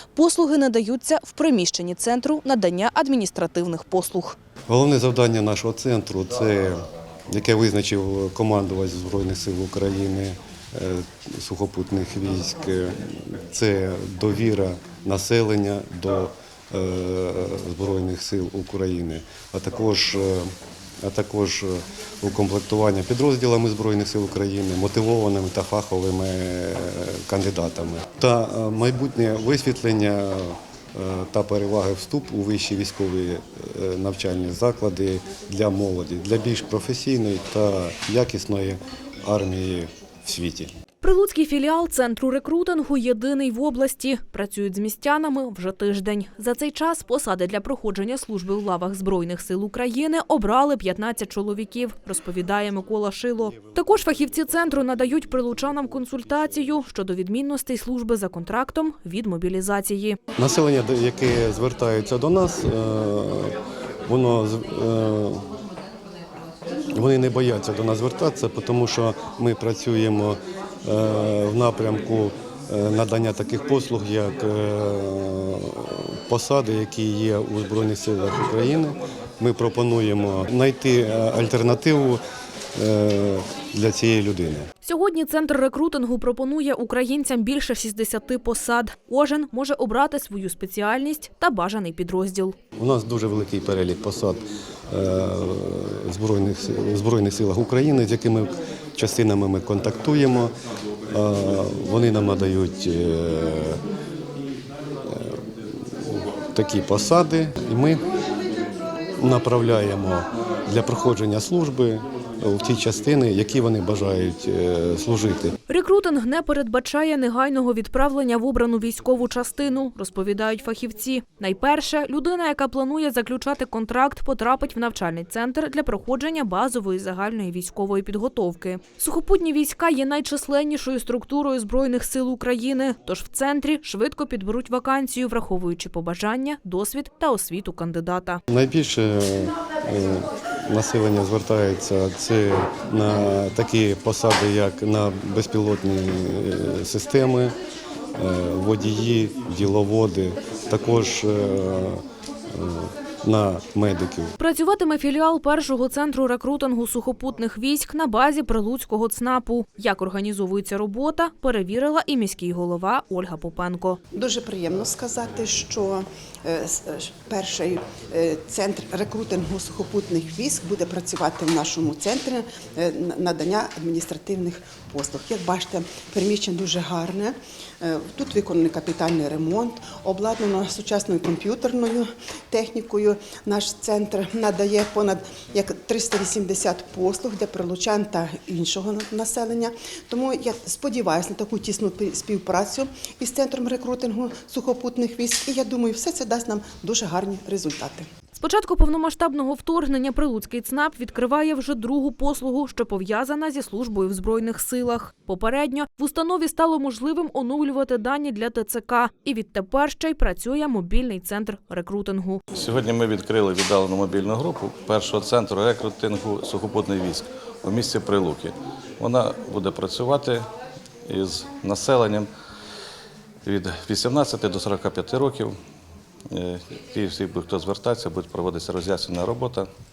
Послуги надаються в приміщенні центру надання адміністративних послуг. Головне завдання нашого центру це яке визначив командувач Збройних сил України е, сухопутних військ. е, Це довіра населення до е, Збройних сил України, а також а також е, укомплектування підрозділами Збройних сил України, мотивованими та фаховими е, кандидатами. Та е, майбутнє висвітлення та переваги вступ у вищі військові навчальні заклади для молоді, для більш професійної та якісної армії світі. Прилуцький філіал центру рекрутингу єдиний в області. Працюють з містянами вже тиждень. За цей час посади для проходження служби у лавах Збройних сил України обрали 15 чоловіків, розповідає Микола Шило. Також фахівці центру надають прилучанам консультацію щодо відмінностей служби за контрактом від мобілізації. Населення, яке звертається до нас, е, воно з- е, вони не бояться до нас звертатися, тому що ми працюємо е, в напрямку е, надання таких послуг, як е, посади, які є у Збройних силах України. Ми пропонуємо знайти альтернативу для цієї людини. Сьогодні центр рекрутингу пропонує українцям більше 60 посад. Кожен може обрати свою спеціальність та бажаний підрозділ. У нас дуже великий перелік посад Збройних, в Збройних силах України, з якими частинами ми контактуємо. Е, Вони нам надають е, е, такі посади, і ми направляємо для проходження служби в ті частини, які вони бажають е, служити. Рекрутинг не передбачає негайного відправлення в обрану військову частину, розповідають фахівці. Найперше, людина, яка планує заключати контракт, потрапить в навчальний центр для проходження базової загальної військової підготовки. Сухопутні війська є найчисленнішою структурою збройних сил України. Тож в центрі швидко підберуть вакансію, враховуючи побажання, досвід та освіту кандидата. Найбільше е, населення звертається це на такі посади, як на безпілотні е, системи, е, водії, діловоди, також е, на медиків. Працюватиме філіал першого центру рекрутингу сухопутних військ на базі Прилуцького ЦНАПу. Як організовується робота, перевірила і міський голова Ольга Попенко. Дуже приємно сказати, що е, е, перший е, центр рекрутингу сухопутних військ буде працювати в нашому центрі надання адміністративних послуг. Як бачите, приміщення дуже гарне. Тут виконаний капітальний ремонт, обладнано сучасною комп'ютерною технікою. Наш центр надає понад як 380 послуг для прилучан та іншого населення. Тому я сподіваюся на таку тісну співпрацю із центром рекрутингу сухопутних військ. І я думаю, все це дасть нам дуже гарні результати. Початку повномасштабного вторгнення Прилуцький ЦНАП відкриває вже другу послугу, що пов'язана зі службою в збройних силах. Попередньо в установі стало можливим оновлювати дані для ТЦК, і відтепер ще й працює мобільний центр рекрутингу. Сьогодні ми відкрили віддалену мобільну групу першого центру рекрутингу сухопутних військ у місті Прилуки. Вона буде працювати із населенням від 18 до 45 років. Е, Ті хто звертається, буде проводитися роз'яснена робота